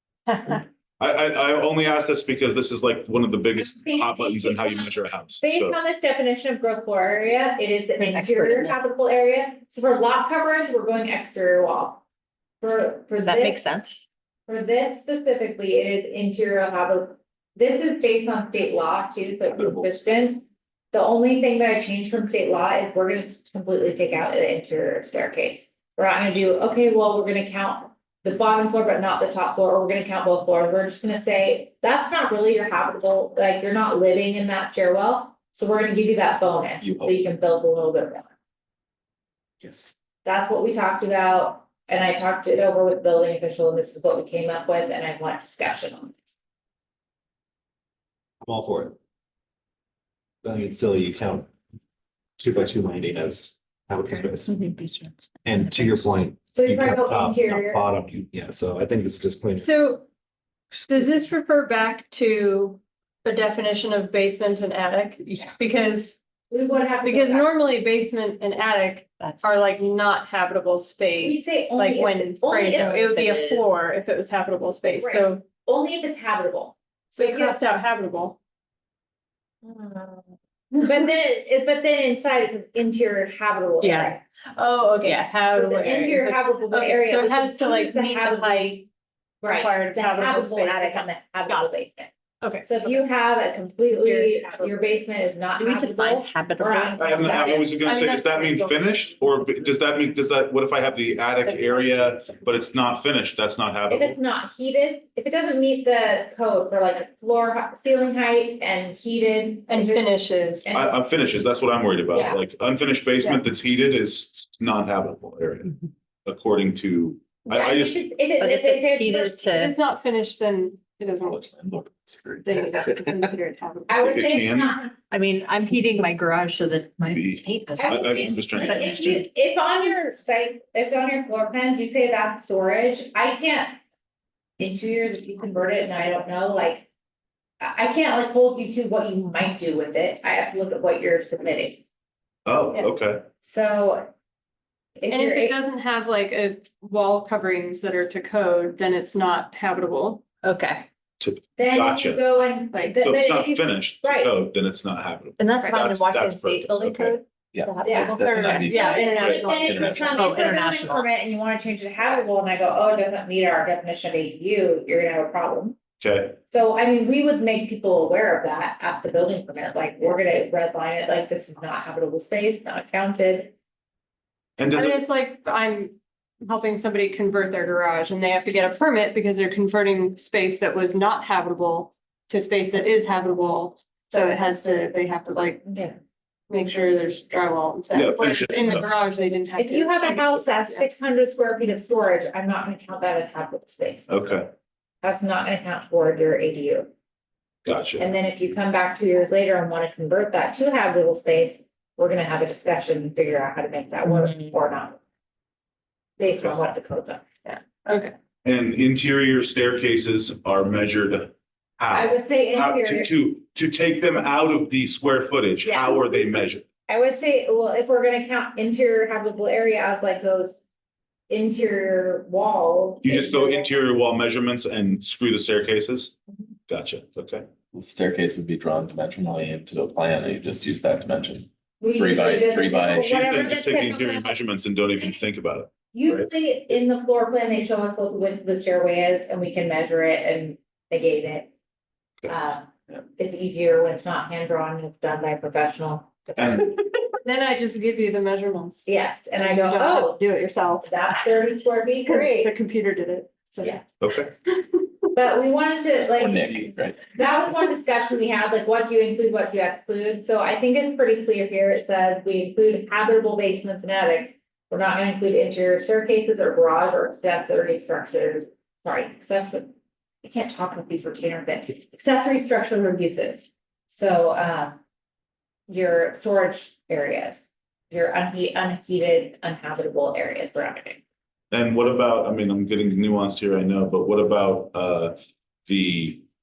I, I, I only ask this because this is like one of the biggest hot buttons in how you measure a house. Based So on this definition of gross floor area, it is an An expert interior in it. habitable area. So for lot coverage, we're going exterior wall. For, for That makes this, sense. for this specifically, it is interior habitable. This is based on state law too, so it's Habitable. consistent. The only thing that I changed from state law is we're gonna completely take out the interior staircase. We're not gonna do, okay, well, we're gonna count the bottom floor, but not the top floor, or we're gonna count both floors. We're just gonna say, that's not really your habitable, like, you're not living in that stairwell. So we're gonna give you that bonus, You so you can build a little bit more. Yes. That's what we talked about, and I talked it over with building official, and this is what we came up with, and I want discussion on this. I'm all for it. I mean, silly, you count two by two landing as how it compares. And to your point, So you you probably count go top, not interior, bottom, you- yeah, so I think this is just clean. So does this refer back to the definition of basement and attic? Yeah. Because, we would have. to go because back. normally basement and attic That's. are like not habitable We space. say only, Like if- when, only phrased, if- it would be if it a is- floor if it was habitable space, so only if it's habitable. they But you- crossed out habitable. But then, it- it- but then inside it's an interior habitable Yeah. area. Oh, okay, Yeah. So habitable the interior area. habitable Okay, area. So we it has to like choose the meet the habitable- height Right, required the habitable habitable space. attic on the habitable basement. Okay. So if you have a completely, Interior habitable. your basement is not Do we define habitable. habitable? I don't know, I was gonna say, does that mean finished or b- does that mean, does that, what if I have the attic area, but it's not finished? That's not If it's habitable. not heated, if it doesn't meet the code for like floor, hei- ceiling height and heated. And finishes. I, I'm finishes, that's what I'm worried Yeah. about. Like unfinished basement that's heated is not habitable area Mm-hmm. according to, I, Yeah, I you just, should- If it, But if if it. it's heated If to, it's not finished, then it doesn't. Then it's It's considered habitable. I would If it say it's can. not. I mean, I'm heating my garage so that my Be- paint doesn't. I I- I'm would just trying say, to If you- understand. if on your site, if on your floor plans, you say that's storage, I can't. In two years, if you convert it and I don't know, like. I, I can't like hold you to what you might do with it. I have to look at what you're submitting, oh, okay. so. if And if you're it a- doesn't have like a wall coverings that are to code, then it's not habitable. Okay, Then Gotcha. you go and. Like- th- So if then it's not if you- finished, right. code, then it's not habitable. and that's fine in That's- Washington that's perfect, State building okay. code? Yeah. The Yeah. habitable- That's an Or- IBC. Yeah, But international. then if you come Oh, in for a building international. permit and you wanna change it to habitable and I go, oh, it doesn't meet our definition of ADU, you're gonna have a problem. Okay, So I mean, we would make people aware of that at the building permit, like, we're gonna redline it, like, this is not habitable space, not counted. and I does mean, it, it's like I'm helping somebody convert their garage and they have to get a permit because they're converting space that was not habitable to space that is habitable. So it has to, they have to like Yeah. make sure there's drywall and stuff. Yeah, Whereas finish it. In the garage, they didn't have. If you have a house that's Yeah. six hundred square feet of storage, I'm not gonna count that as habitable space. okay, That's not gonna count toward your ADU. gotcha. And then if you come back two years later and wanna convert that to habitable space, we're gonna have a discussion and figure out how to make that work Mhm. or not. Based on what the codes are. Okay, And interior staircases are measured I how? would say How- interior. Uh, to, to, to take them out of the square footage, Yeah. how are they measured? I would say, well, if we're gonna count interior habitable area as like those interior wall. You just go interior wall measurements and screw the staircases? Mm-hmm. Gotcha, okay. The staircase would be drawn dimensionally into the plan, and you just use that dimension. We three by- usually do the three by- typical- She's whatever saying the just take the interior typical- measurements and don't even think about it. Usually in the floor plan, they show us what the width of the stairway is and we can measure it and negate it. Okay. Uh, Yeah. it's easier when it's not hand drawn, it's done by a professional. And then I just give you the measurements. Yes, and I You go, don't have to oh, Do it yourself. that's thirty square feet, Because the great. computer did it, so. Yeah. okay, But we wanted to like. Or Nick, right? That was one discussion we had, like what do you include, what do you exclude? So I think it's pretty clear here. It says we include habitable basements and attics. We're not gonna include interior staircases or garage or accessory structures, sorry, accessory. I can't talk with these retainer bit, accessory structures or uses. So, uh. Your storage areas, your unhe- unheated, unhabitable areas, we're not gonna. and what about, I mean, I'm getting nuanced here, I know, but what about, uh, the